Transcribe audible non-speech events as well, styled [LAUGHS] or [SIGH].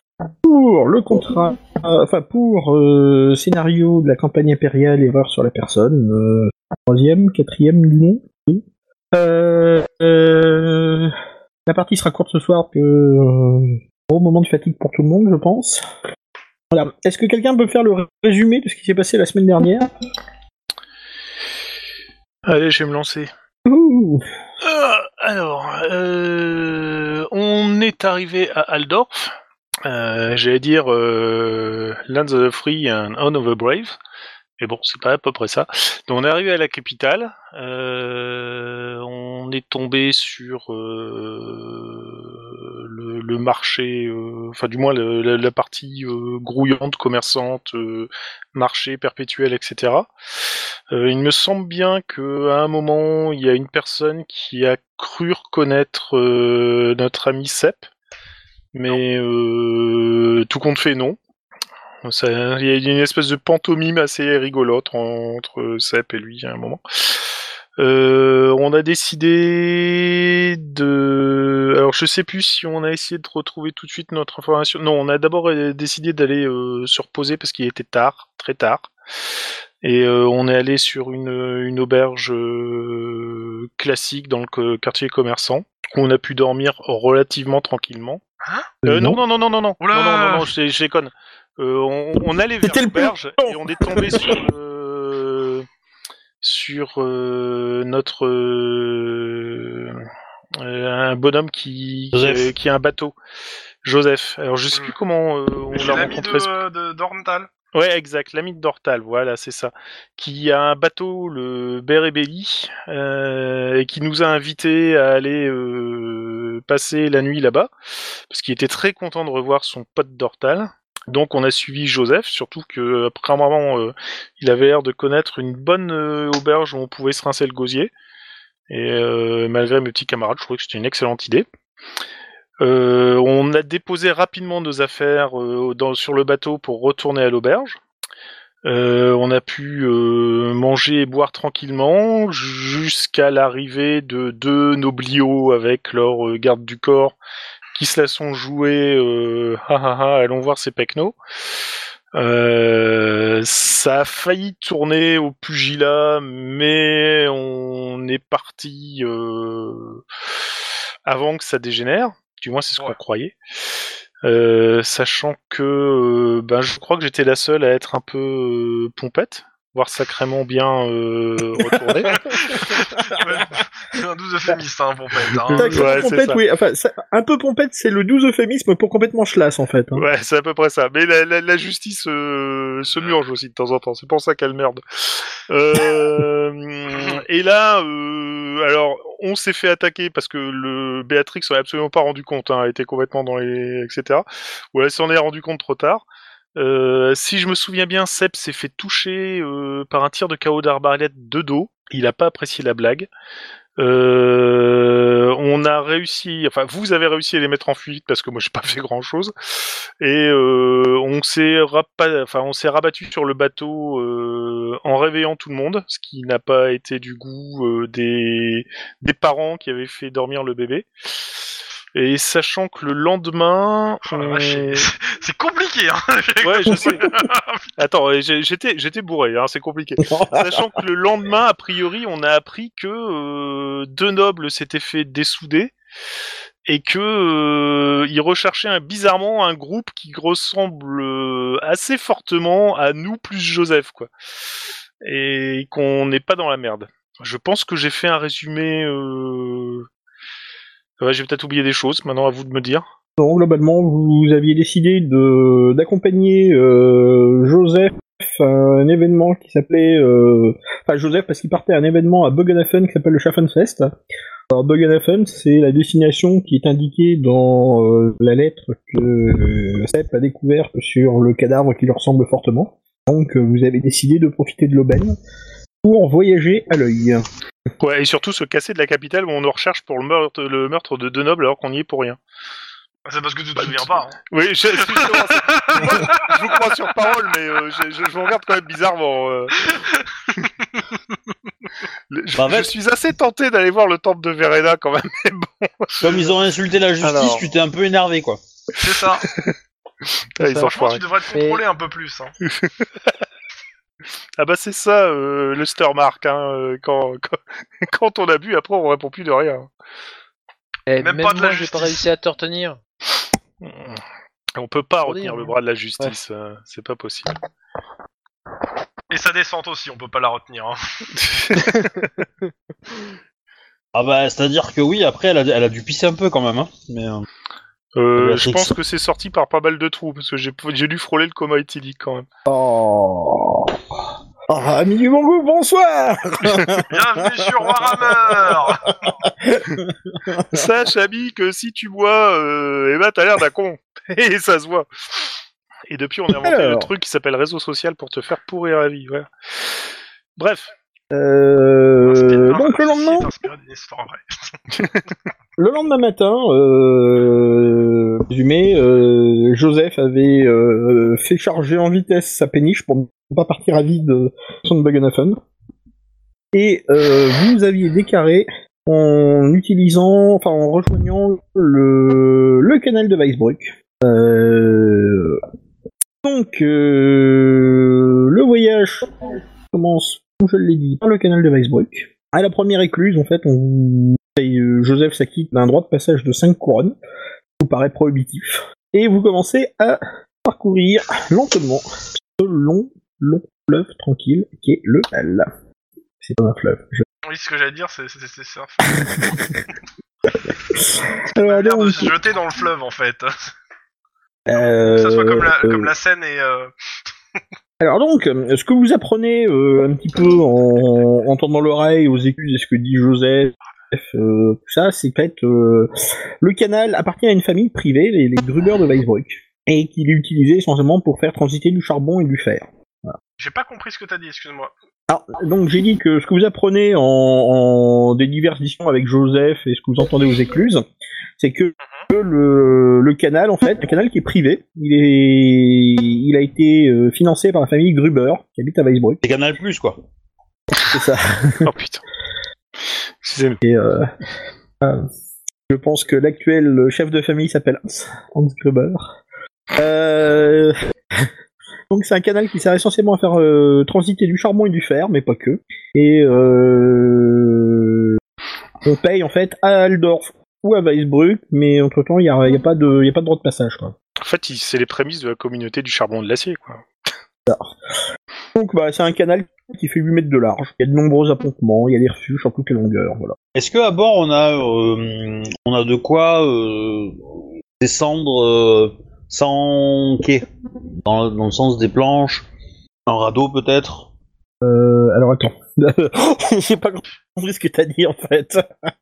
pour le contrat, euh, enfin pour euh, scénario de la campagne impériale erreur sur la personne, euh, troisième, quatrième du nom. oui. Euh, euh, la partie sera courte ce soir, que euh, gros moment de fatigue pour tout le monde, je pense. Voilà. Est-ce que quelqu'un peut faire le résumé de ce qui s'est passé la semaine dernière Allez, je vais me lancer. Ouh. Euh, alors, euh, on est arrivé à Aldorf. Euh, J'allais dire euh, Lands of the Free and Home of the Brave. Mais bon, c'est pas à peu près ça. Donc on est arrivé à la capitale. Euh, on est tombé sur euh, le, le marché, euh, enfin du moins le- la, la partie euh, grouillante, commerçante, euh, marché perpétuel, etc. Euh, il me semble bien que à un moment, il y a une personne qui a cru reconnaître euh, notre ami Sep, mais euh, tout compte fait non. Ça- Il y a une espèce de pantomime assez rigolote en- entre Sep et lui à un moment. Euh, on a décidé de. Alors je sais plus si on a essayé de retrouver tout de suite notre information. Non, on a d'abord euh, décidé d'aller euh, se reposer parce qu'il était tard, très tard. Et euh, on est allé sur une, une auberge euh, classique dans le co- quartier commerçant où on a pu dormir relativement tranquillement. Euh, non, non, non, non, non, non, non, Oula non, non, non, je, je déconne. Euh, on, on allait vers C'était le plan. l'auberge et on est tombé sur euh, sur euh, notre euh, euh, un bonhomme qui euh, Joseph. qui, qui a un bateau, Joseph. Alors je sais Mm. plus comment euh, on C'est l'a l'ami de, rencontré. ce euh, de [LAUGHS] Dorntal. Ouais, exact, l'ami de Dortal, voilà, c'est ça. Qui a un bateau, le Berébelli, euh, et qui nous a invités à aller euh, passer la nuit là-bas, parce qu'il était très content de revoir son pote Dortal. Donc on a suivi Joseph, surtout que apparemment euh, il avait l'air de connaître une bonne euh, auberge où on pouvait se rincer le gosier. Et euh, malgré mes petits camarades, je trouvais que c'était une excellente idée. Euh, on a déposé rapidement nos affaires euh, dans- sur le bateau pour retourner à l'auberge. Euh, on a pu euh, manger et boire tranquillement jusqu'à l'arrivée de deux nobliaux avec leur euh, garde du corps qui se la sont joués. Euh, ah ah ah, allons voir ces pecnos. Euh, ça a failli tourner au pugilat, mais on est parti euh, avant que ça dégénère. Du moins, c'est ce qu'on Ouais. croyait. Euh, sachant que euh, ben, je crois que j'étais la seule à être un peu euh, pompette, voire sacrément bien euh, retournée. C'est un doux euphémiste, hein, pour Pet. Hein. T'as- Ouais, t'as c'est pompette, ça. oui. Enfin, ça- un peu pompette, c'est le doux euphémisme pour complètement chlasse en fait. hein. Ouais, c'est à peu près ça. Mais la, la- la justice euh, se murge aussi de temps en temps. C'est pour ça qu'elle merde. Euh, et là, euh, alors, on s'est fait attaquer parce que le Béatrix s'en est absolument pas rendu compte. Hein, elle était complètement dans les, etc. Ou elle s'en est rendu compte trop tard. Euh, si je me souviens bien, Sep s'est fait toucher euh, par un tir de KO d'arbalète de dos. Il n'a pas apprécié la blague. Euh, on a réussi, enfin vous avez réussi à les mettre en fuite parce que moi j'ai pas [LAUGHS] fait grand chose et euh, on s'est rapa- enfin on s'est rabattu sur le bateau euh, en réveillant tout le monde, ce qui n'a pas été du goût euh, des des parents qui avaient fait dormir le bébé. Et sachant que le lendemain, Oh la on- [LAUGHS] vache, c'est- C'est compliqué, hein. [LAUGHS] ouais je sais. Attends, j'ai- j'étais j'étais bourré, hein, c'est compliqué. [LAUGHS] Sachant que le lendemain, a priori, on a appris que euh, deux nobles s'étaient fait dessouder et que euh, ils recherchaient un- bizarrement un groupe qui ressemble euh, assez fortement à nous plus Joseph, quoi. Et qu'on n'est pas dans la merde. Je pense que j'ai fait un résumé. Euh... ouais, j'ai peut-être oublié des choses. Maintenant, à vous de me dire. Non, globalement, vous aviez décidé de d'accompagner euh, Joseph à un événement qui s'appelait... euh, Enfin, Joseph, parce qu'il partait à un événement à Buggenhafen qui s'appelle le Schaffenfest. Alors, Buggenhafen, c'est la destination qui est indiquée dans euh, la lettre que euh, Sepp a découverte sur le cadavre qui lui ressemble fortement. Donc, euh, vous avez décidé de profiter de l'aubaine pour voyager à l'œil. Ouais, et surtout se casser de la capitale où on nous recherche pour le meurtre, le meurtre de deux nobles alors qu'on y est pour rien. C'est parce que tu te Bah, souviens tu- pas. hein. Oui, je, justement, c'est- [LAUGHS] moi, je vous crois sur parole, mais euh, je, je- je vous regarde quand même bizarrement. euh. Le- Je, Bah, en fait- je suis assez tenté d'aller voir le temple de Verena quand même. mais bon, Comme ils ont insulté la justice, Alors. tu t'es un peu énervé, quoi. C'est [LAUGHS] ça. ah, ils sont Franchement, foirés. tu devrais te contrôler un peu plus. hein. Ah bah c'est ça, euh, le Sturmark. Hein, euh, quand, quand, [LAUGHS] quand on a bu, après on répond plus de rien. Eh, Même même, pas de la moi, j'ai pas justice. réussi à te retenir. On peut pas Pour retenir dire, le hein. bras de la justice, euh, c'est pas possible. [LAUGHS] Et sa descente aussi, on peut pas la retenir. hein. [LAUGHS] Ah bah, c'est-à-dire que oui, après, elle a, elle a dû pisser un peu quand même, hein. Mais, euh, Euh, Matrix. je pense que c'est sorti par pas mal de trous, parce que j'ai j'ai dû frôler le coma éthylique quand même. Oh. Ah, ami du bon goût, bonsoir Bienvenue sur Warhammer Sache, ami, que si tu bois, euh, eh ben t'as l'air d'un con. [LAUGHS] Et ça se voit. Et depuis, on a inventé le Alors. truc qui s'appelle réseau social pour te faire pourrir la vie. voilà. Bref, Oh, Euh, Inspiré- donc le lendemain, C'est inspiré d'une histoire vraie. le lendemain matin, euh, résumé, euh, Joseph avait euh, fait charger en vitesse sa péniche pour ne pas partir à vide euh, son Buggenhofen. Et euh, vous aviez déclaré en utilisant, enfin en rejoignant le, le canal de Weisbruck. Euh, donc euh, le voyage commence, comme je l'ai dit, par le canal de Weisbruck. À la première écluse, en fait, on vous et euh, Joseph s'acquitte d'un droit de passage de 5 couronnes, qui vous paraît prohibitif. Et vous commencez à parcourir lentement ce long, long fleuve tranquille qui est le L. C'est pas un fleuve. je- Oui, ce que j'allais dire, c'est c'est- c'est ça. Alors, l'air de donc, Ah, se jeter dans le fleuve en fait. [LAUGHS] Que euh, ça soit comme la, euh, comme la Seine et. euh, Alors donc, euh, ce que vous apprenez euh, un petit peu en, en tendant l'oreille aux excuses et ce que dit Joseph, euh, tout ça, c'est peut-être euh, le canal appartient à une famille privée, les, les Gruber de Weisbruck, et qu'il est utilisé essentiellement pour faire transiter du charbon et du fer. J'ai pas compris ce que t'as dit, excuse-moi. Alors, donc j'ai dit que ce que vous apprenez en, en des diverses discussions avec Joseph et ce que vous entendez aux écluses, c'est que le, le canal, en fait, un canal qui est privé, il, est, il a été euh, financé par la famille Gruber, qui habite à Weisbruck. c'est Canal Plus, quoi. C'est ça. oh putain. Excusez-moi. Et, euh, euh, je pense que l'actuel chef de famille s'appelle Hans Gruber. Euh, [LAUGHS] donc c'est un canal qui sert essentiellement à faire euh, transiter du charbon et du fer, mais pas que. Et euh, on paye en fait à Aldorf ou à Weisbruck, mais entre temps il n'y a, il y a pas de il y a pas de droit de passage. Quoi. En fait, il- c'est les prémices de la communauté du charbon et de l'acier, quoi. Donc bah, c'est un canal qui fait 8 mètres de large. Il y a de nombreux appontements, il y a des refuges sur toutes les longueurs. Voilà. Est-ce que à bord, on a, euh, on a de quoi euh, descendre euh, sans quai dans, dans le sens des planches, un radeau peut-être Euh, alors attends, [LAUGHS] j'ai pas compris ce que t'as dit en fait.